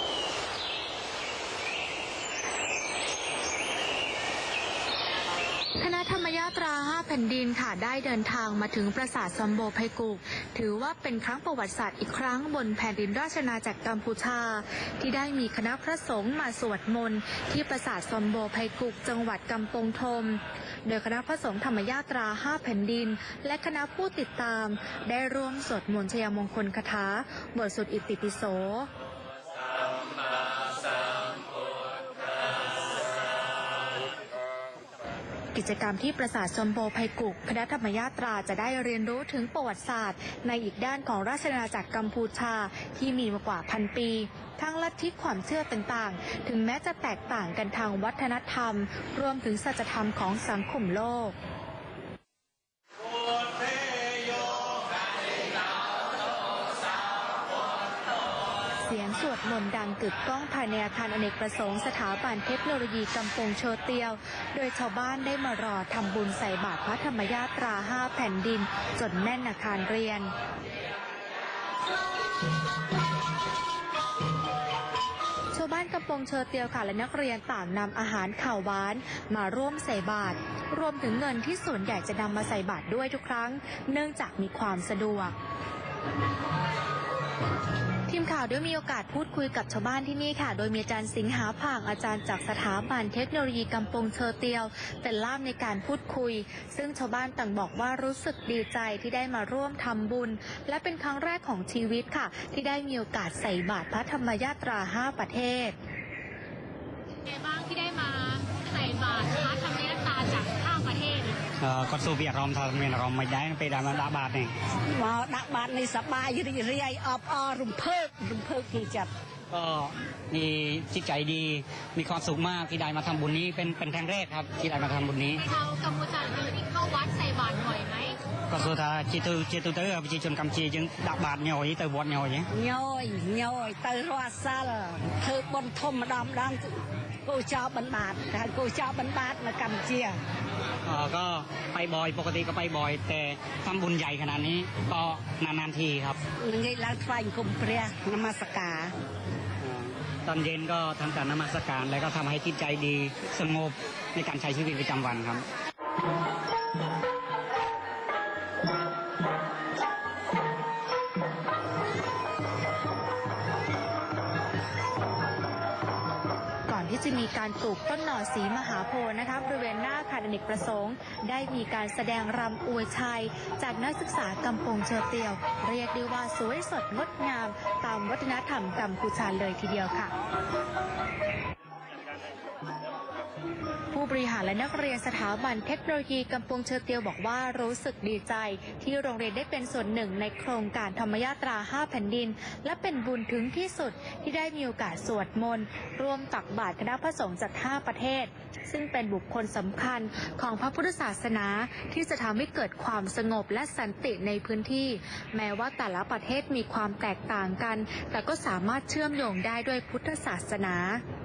คณะธรรมยาตรา5แผ่นดินค่ะได้เดินทางมาถึงปราสาทซอมโบไพกุก ถือว่าเป็นครั้งประวัติศาสตร์อีกครั้งบนแผ่นดินราชอาจักรกัมพูชา ที่ได้มีคณะพระสงฆ์มาสวดมนต์ที่ปราสาทซอมโบไพกุก จังหวัดกำปงธมโดยคณะพระสงฆ์ธรรมยาตรา5แผ่นดิน และคณะผู้ติดตาม ได้ร่วมสวดมนต์ชยมงคลคาถาบทสวดอิติปิโส กิจกรรมที่ปราสาทสมโบภัยกุกคณะธรรมยาตราจะได้เรียนรู้ถึงประวัติศาสตร์ ในอีกด้านของราชอาณาจักรกัมพูชาที่มีมากว่าพันปี ทั้งลัทธิความเชื่อต่างๆ ถึงแม้จะแตกต่างกันทางวัฒนธรรม รวมถึงสัจธรรมของสังคมโลก สียงสวดมนต์ดังกึกก้องภายในอาคารอเนกประสงค์สถาบันเทคโนโลยีกำปงโชเตียว โดยชาวบ้านได้มารอทำบุญใส่บาตรพระธรรมยาตราห้าแผ่นดิน จนแน่นอาคารเรียนชาวบ้านกำปงเชอเตียวค่ะและนักเรียนต่างนำอาหารข่าวหวานมาร่วมใส่บาตรรวมถึงเงินที่ส่วนใหญ่จะนำมาใส่บาตรด้วยทุกครั้ง เนื่องจากมีความสะดวก ทีมข่าวได้มีโอกาสพูดคุยกับชาวบ้านที่นี่ค่ะ โดยมีอาจารย์สิงหาผ่างอาจารย์จากสถาบันเทคโนโลยีกำปงเชอเตียว เป็นล่ามในการพูดคุย ซึ่งชาวบ้านต่างบอกว่ารู้สึกดีใจที่ได้มาร่วมทำบุญ และเป็นครั้งแรกของชีวิตค่ะ ที่ได้มีโอกาสใส่บาตรพระธรรมยาตราห้าประเทศไงบ้างที่ได้มาใส่บาตรพระธรรมยตราจาก ก็สูសួរពីអាเมีមណ៍ថាមានអារម្មណ៍មិនដែរពេលដែលមកដាក់បាតនេះមកដាក់បាតនេះសប្បាយរីករាយអបអររំก็มีจิตใจดีมีความสุขมากที่ได้มาทำบุญนี้เป็นเป็นคางแรกครับ ที่ได้มาทำบุญนี้ชขากังวลใจอีกเข้าวัดใส่บาตรบ่อย ก็คือถ้าจิตุจิตุเตอร์ประชาชนกัมพูชีจึงดับบาดย่อยទៅវត្តย่อยย่อยย่อยទៅរស់សាលធ្វើបុណ្យធំម្ដងម្ដងគូចោបិណ្ឌបាតហើយគូចោបិណ្ឌបាតនៅកម្ពុជាก็ไปบ่อยปกติก็ไปบ่อย แต่ทำบุญใหญ่ขนาดนี้ก็นานๆทีครับนั่ไงล้างไฟคุมเปรียนมัสการตอนเย็นก็ทำการนมัสการแล้วก็ทำให้จิตใจดีสงบในการใช้ชีวิตประจำวันครับ อนที่จะมีการปลูกต้นหน่อสีมหาโพธิ์นะคะบริเวณหน้าอาคารอเนกประสงค์ ได้มีการแสดงรำอวยชัย จากนักศึกษากำปงเชอเตียว เรียกได้ว่าสวยสดงดงาม ตามวัฒนธรรมกัมพูชาเลยทีเดียวค่ะ ผู้บริหารและนักเรียนสถาบันเทคโนโลยีกำปงเชอเตียวบอกว่ารู้สึกดีใจ ที่โรงเรียนได้เป็นส่วนหนึ่งในโครงการธรรมยาตรา 5 แผ่นดิน และเป็นบุญถึงที่สุดที่ได้มีโอกาสสวดมนต์ร่วมตักบาตรคณะพระสงฆ์จาก 5 ประเทศ ซึ่งเป็นบุคคลสำคัญของพระพุทธศาสนาที่จะทำให้เกิดความสงบและสันติในพื้นที่ แม้ว่าแต่ละประเทศมีความแตกต่างกัน แต่ก็สามารถเชื่อมโยงได้ด้วยพุทธศาสนา